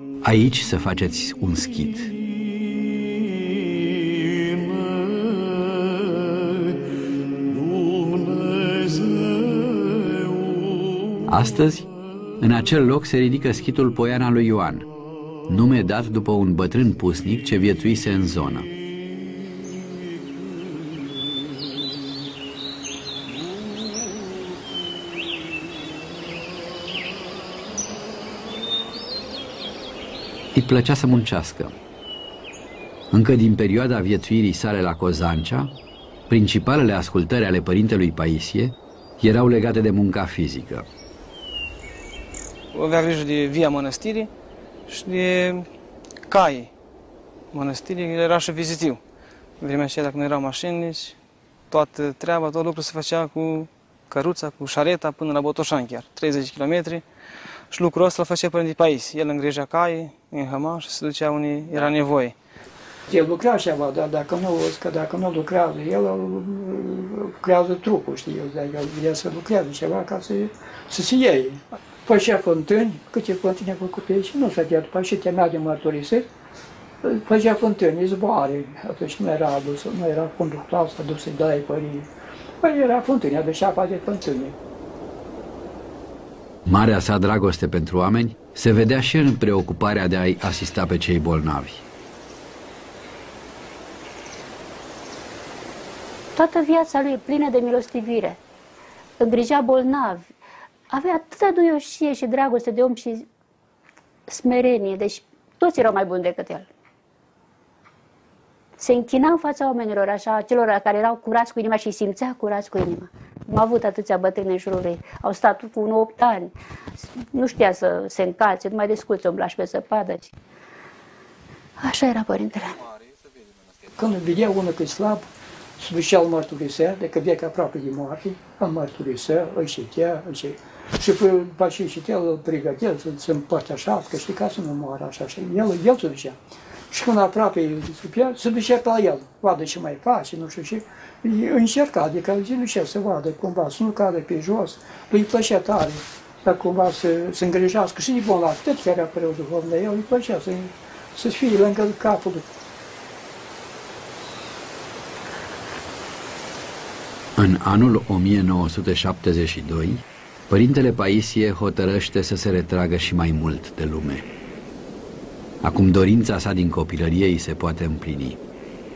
Aici să faceți un schit. Astăzi, în acel loc se ridică schitul Poiana lui Ioan, nume dat după un bătrân pusnic ce viețuise în zonă. Îi plăcea să muncească. Încă din perioada viețuirii sale la Cozancea, principalele ascultări ale părintelui Paisie erau legate de munca fizică. Avea grijă de via mănăstirii și de cai. Mănăstirii era și vizitiv. În vremea aceea, dacă nu erau mașini, deci toată treaba, tot lucrul se făcea cu căruța, cu șareta până la Botoșan chiar, 30 km. Și lucrul ăsta îl făcea Părinte Pais. El îngrijea cai, în hămaș și se ducea unde era nevoie. El lucra ceva, dar dacă nu, că dacă nu lucrează, el lucrează trupul, știi, el, el vrea să lucreze ceva ca să, să se iei. Făcea fântâni, câte fântâni a făcut pe aici, nu s-a dea după și temea de mărturisiri, făcea fântâni, izboare, atunci nu era adus, nu era fundul clasă adus să-i dai pării. Păi era fântâni, aducea apa de fântâni. Marea sa dragoste pentru oameni se vedea și în preocuparea de a-i asista pe cei bolnavi. Toată viața lui e plină de milostivire. Îngrijea bolnavi. Avea atâta duioșie și dragoste de om și smerenie. Deci toți erau mai buni decât el. Se închina în fața oamenilor, așa, celor care erau curați cu inima și îi simțea curați cu inima. Am avut atâția bătrâni în jurul lui. Au stat cu un 8 ani. Nu știa să se încalțe, numai de sculțe umbla și pe zăpadă. Așa era părintele. Când vedea unul că e slab, se ducea îl mărturisea, de că vechi aproape de moarte, îl mărturisea, îi citea, îi citea. Și după ce citea, îl pregătea să se împărtășească, știi, ca să nu moară așa. Și el, el se ducea. Și când aproape îi se ducea pe la el, vadă ce mai face, nu știu ce. Încerca, adică zilușea să vadă cumva, să nu cadă pe jos, lui îi plăcea tare, dar cumva să se îngrijească și de bun la tot care era preot duhovn, dar el îi plăcea să, să fie lângă capul lui. În anul 1972, Părintele Paisie hotărăște să se retragă și mai mult de lume. Acum dorința sa din copilărie îi se poate împlini.